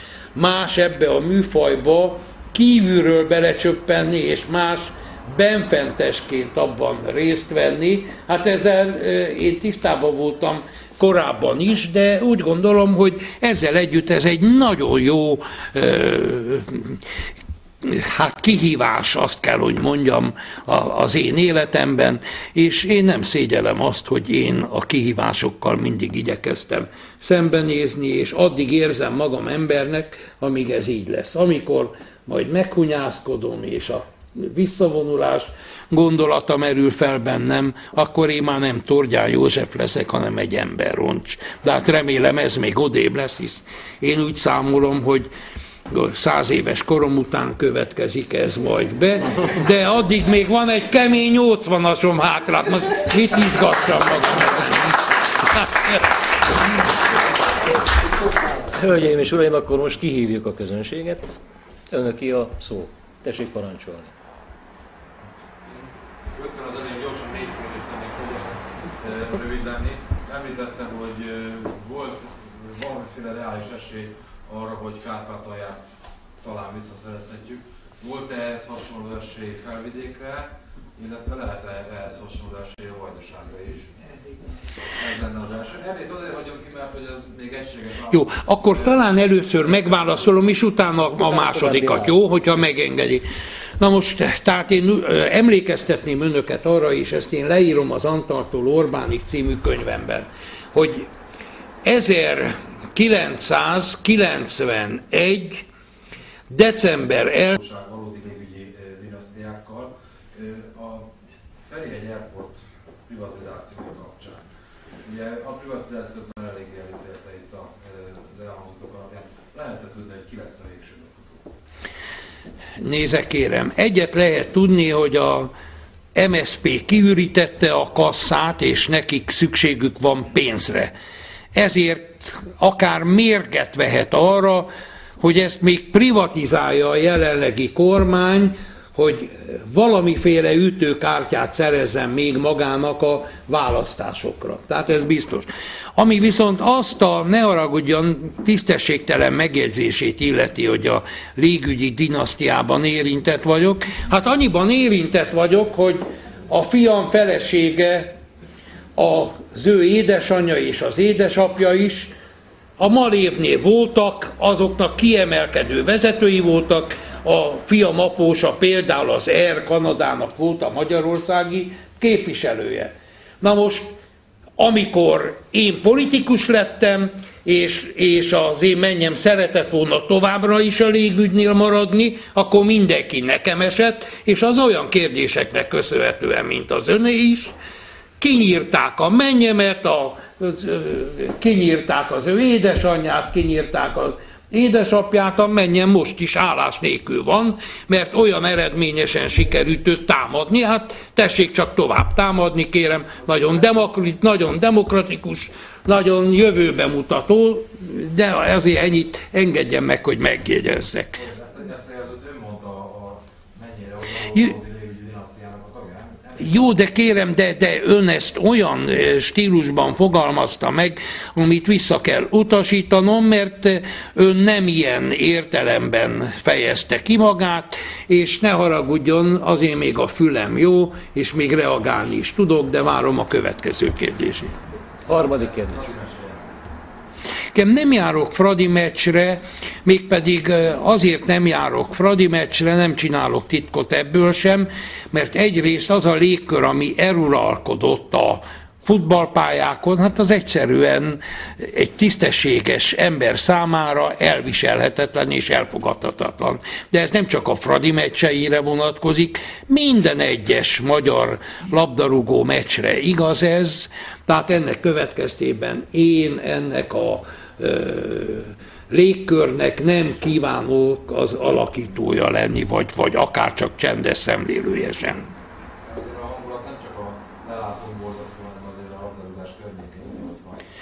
más ebbe a műfajba kívülről belecsöppenni, és más benfentesként abban részt venni. Hát ezzel én tisztában voltam korábban is, de úgy gondolom, hogy ezzel együtt ez egy nagyon jó hát kihívás, azt kell, hogy mondjam, az én életemben, és én nem szégyelem azt, hogy én a kihívásokkal mindig igyekeztem szembenézni, és addig érzem magam embernek, amíg ez így lesz. Amikor majd meghunyászkodom, és a visszavonulás gondolata merül fel bennem, akkor én már nem Tordján József leszek, hanem egy emberroncs. De hát remélem ez még odébb lesz, hisz én úgy számolom, hogy száz éves korom után következik ez majd be, de addig még van egy kemény 80-asom hátra, most mit izgattam magam Hölgyeim és uraim, akkor most kihívjuk a közönséget. Önöki a szó. Tessék parancsolni. említette, hogy volt valamiféle reális esély arra, hogy Kárpátalját talán visszaszerezhetjük. Volt-e ehhez hasonló esély felvidékre, illetve lehet-e ehhez hasonló esély a Vajdaságra is? Ez lenne az első. Azért hagyom ki, mert hogy az még egységes. Jó, akkor talán először megválaszolom, és utána a másodikat, jó, hogyha megengedi. Na most, tehát én emlékeztetném önöket arra, és ezt én leírom az Antartól Orbánik című könyvemben, hogy 1991. december 1 valódi légügyi dinasztiákkal a Ferihegy Airport privatizációja kapcsán. Ugye a privatizációt már elég elítélte itt a elhangzottak alapján. Lehet-e tudni, hogy ki lesz a végső Nézek kérem, egyet lehet tudni, hogy a MSP kiürítette a kasszát, és nekik szükségük van pénzre. Ezért akár mérget vehet arra, hogy ezt még privatizálja a jelenlegi kormány, hogy valamiféle ütőkártyát szerezzen még magának a választásokra. Tehát ez biztos. Ami viszont azt a, ne haragudjon, tisztességtelen megjegyzését illeti, hogy a légügyi dinasztiában érintett vagyok, hát annyiban érintett vagyok, hogy a fiam felesége, az ő édesanyja és az édesapja is. A Malévnél voltak, azoknak kiemelkedő vezetői voltak, a fiam apósa például az Air Kanadának volt a magyarországi képviselője. Na most, amikor én politikus lettem, és, és az én mennyem szeretett volna továbbra is a légügynél maradni, akkor mindenki nekem esett, és az olyan kérdéseknek köszönhetően, mint az öné is, kinyírták a mennyemet, a, kinyírták az ő édesanyját, kinyírták az édesapját, a mennyem most is állás nélkül van, mert olyan eredményesen sikerült őt támadni, hát tessék csak tovább támadni, kérem, nagyon, demokrat, nagyon demokratikus, nagyon jövőbe mutató, de azért ennyit engedjen meg, hogy megjegyezzek. Ezt, ezt ön mondta, a mennyire jó, de kérem, de, de ön ezt olyan stílusban fogalmazta meg, amit vissza kell utasítanom, mert ön nem ilyen értelemben fejezte ki magát, és ne haragudjon, azért még a fülem jó, és még reagálni is tudok, de várom a következő kérdését. Harmadik kérdés. Nekem nem járok Fradi meccsre, mégpedig azért nem járok Fradi meccsre, nem csinálok titkot ebből sem, mert egyrészt az a légkör, ami eluralkodott a futballpályákon, hát az egyszerűen egy tisztességes ember számára elviselhetetlen és elfogadhatatlan. De ez nem csak a Fradi meccseire vonatkozik, minden egyes magyar labdarúgó meccsre igaz ez, tehát ennek következtében én ennek a légkörnek nem kívánok az alakítója lenni, vagy, vagy akár csak csendes szemlélője sem.